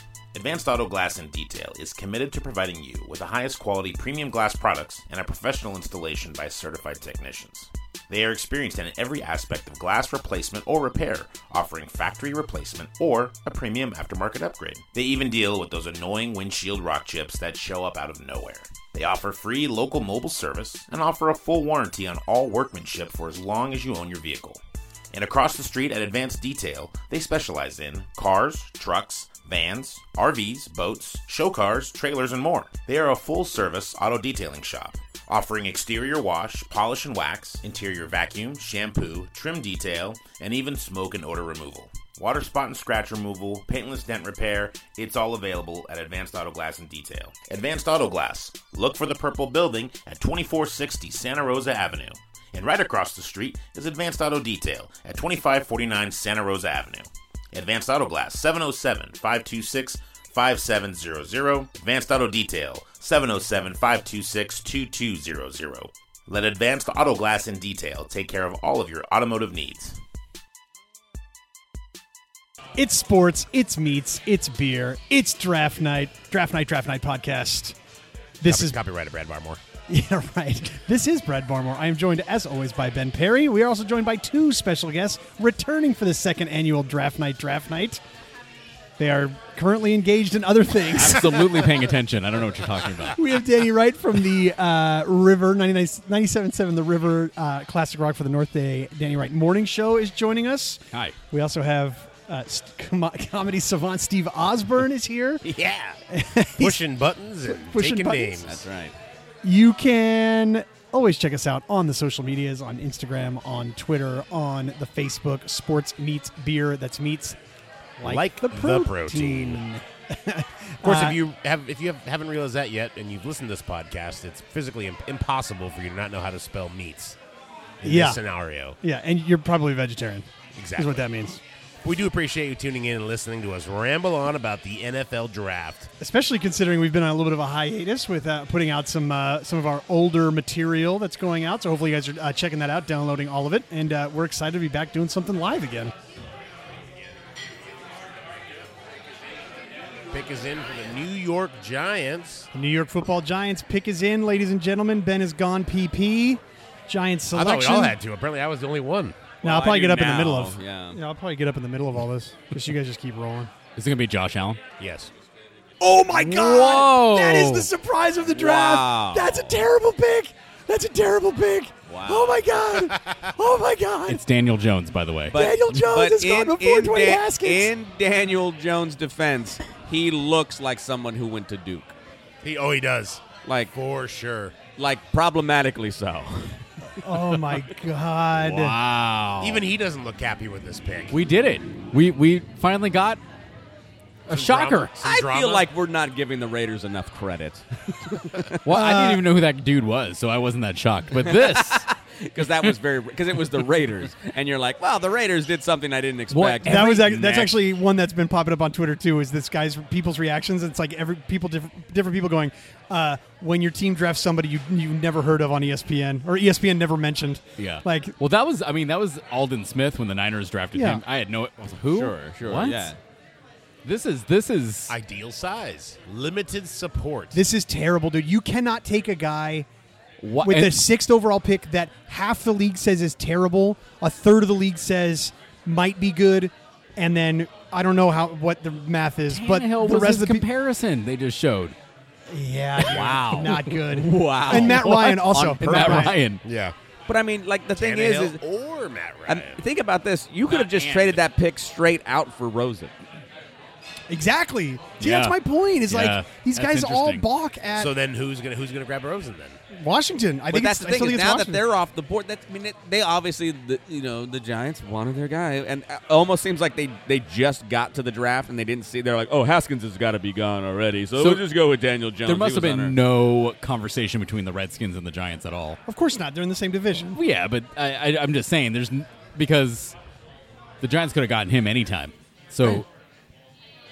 Advanced Auto Glass and Detail is committed to providing you with the highest quality premium glass products and a professional installation by certified technicians. They are experienced in every aspect of glass replacement or repair, offering factory replacement or a premium aftermarket upgrade. They even deal with those annoying windshield rock chips that show up out of nowhere. They offer free local mobile service and offer a full warranty on all workmanship for as long as you own your vehicle. And across the street at Advanced Detail, they specialize in cars, trucks, vans, RVs, boats, show cars, trailers, and more. They are a full service auto detailing shop, offering exterior wash, polish and wax, interior vacuum, shampoo, trim detail, and even smoke and odor removal. Water spot and scratch removal, paintless dent repair, it's all available at Advanced Auto Glass and Detail. Advanced Auto Glass, look for the purple building at 2460 Santa Rosa Avenue. And right across the street is Advanced Auto Detail at 2549 Santa Rosa Avenue. Advanced Auto Glass 707 526 5700. Advanced Auto Detail 707 526 2200. Let Advanced Auto Glass and Detail take care of all of your automotive needs. It's sports, it's meats, it's beer, it's draft night, draft night, draft night podcast. This is copyrighted Brad Barmore. yeah right. This is Brad Barmore. I am joined as always by Ben Perry. We are also joined by two special guests returning for the second annual draft night, draft night. They are currently engaged in other things. absolutely paying attention. I don't know what you're talking about. we have Danny Wright from the uh, River 99 97.7 The River uh, Classic Rock for the North Day. Danny Wright Morning Show is joining us. Hi. We also have uh, st- com- comedy savant Steve Osborne is here. Yeah. pushing buttons and pushing taking buttons. names. That's right. You can always check us out on the social medias on Instagram, on Twitter, on the Facebook Sports Meets Beer. That's meats like, Like the the protein. protein. Of course, Uh, if you have if you have, haven't realized that yet, and you've listened to this podcast, it's physically im- impossible for you to not know how to spell meats. In Yeah. This scenario, Yeah, and you're probably vegetarian. Is Exactly. what that means. we do appreciate you tuning in and listening to us ramble on about the NFL draft. Especially considering we've been on a little bit of a hiatus with uh, putting out some uh, some of our older material that's going out. So hopefully you guys are uh, checking that out, downloading all of it, and uh, we're excited to be back doing something live again. Pick is in for the New York Giants. The New York Football Giants pick is in, ladies and gentlemen. Ben is gone. PP. Giants I selection. thought we all had to. Apparently, I was the only one. No, Well, I'll probably I get do up in the now, middle of. yeah. I'll probably get up in the middle of all this because you guys just keep rolling. Is it going to be Josh Allen? Yes. Oh my God! Whoa! That is the surprise of the draft. Wow. That's a terrible pick. That's a terrible pick. Wow. Oh my God. oh my God. It's Daniel Jones, by the way. Daniel Jones but has gone in, before in Dwayne Dan- Haskins. In Daniel Jones' defense, he looks like someone who went to Duke, He, oh, he does like for sure. like problematically so. oh my God. Oh. wow. Even he doesn't look happy with this pick. we did it. We we finally got a Some drama- shocker. some I drama. feel like we're not giving the Raiders enough credit Well, I didn't even know who that dude was, so I wasn't that shocked. But this, because that was very because it was the Raiders, and you're like, wow, the Raiders did something I didn't expect. That was ac- Every that's neck- actually one that's been popping up on Twitter too. Is this guy's people's reactions? It's like every people different, different people going uh, when your team drafts somebody you you never heard of on E ESPN or ESPN never mentioned. yeah. like well, that was. I mean, that was Alden Smith when the Niners drafted Yeah. him. I had no. I was like, Who? Sure, sure, What? yeah. This is this is. ideal size, limited support. this is terrible, dude. You cannot take a guy what, with and- the sixth overall pick that half the league says is terrible, a third of the league says might be good, and then I don't know how what the math is, but Tannehill the was rest his of the pe- comparison they just showed. yeah, dude, Wow. not good. Wow. and Matt What? Ryan also. And Matt Ryan. yeah. but I mean, like the thing is, is Tannehill or Matt I mean, Ryan. think about this. You could Not have just and. traded that pick straight out for Rosen. Exactly. See, that's Yeah. my point. Is Yeah. like these That's guys all interesting. balk at so then who's gonna who's gonna grab Rosen then? Washington. I But think it's, that's the I still thing. think Is it's now that Washington. they're off the board, that, I mean, it, they obviously, the, you know, the Giants wanted their guy, and it almost seems like they they just got to the draft and they didn't see. They're like, oh, Haskins has got to be gone already, so, So- we'll just go with Daniel Jones. There He must have was on our- been no conversation between the Redskins and the Giants at all. of course not. They're in the same division. Well, yeah, but I, I, I'm just saying there's n- because the Giants could have gotten him anytime. So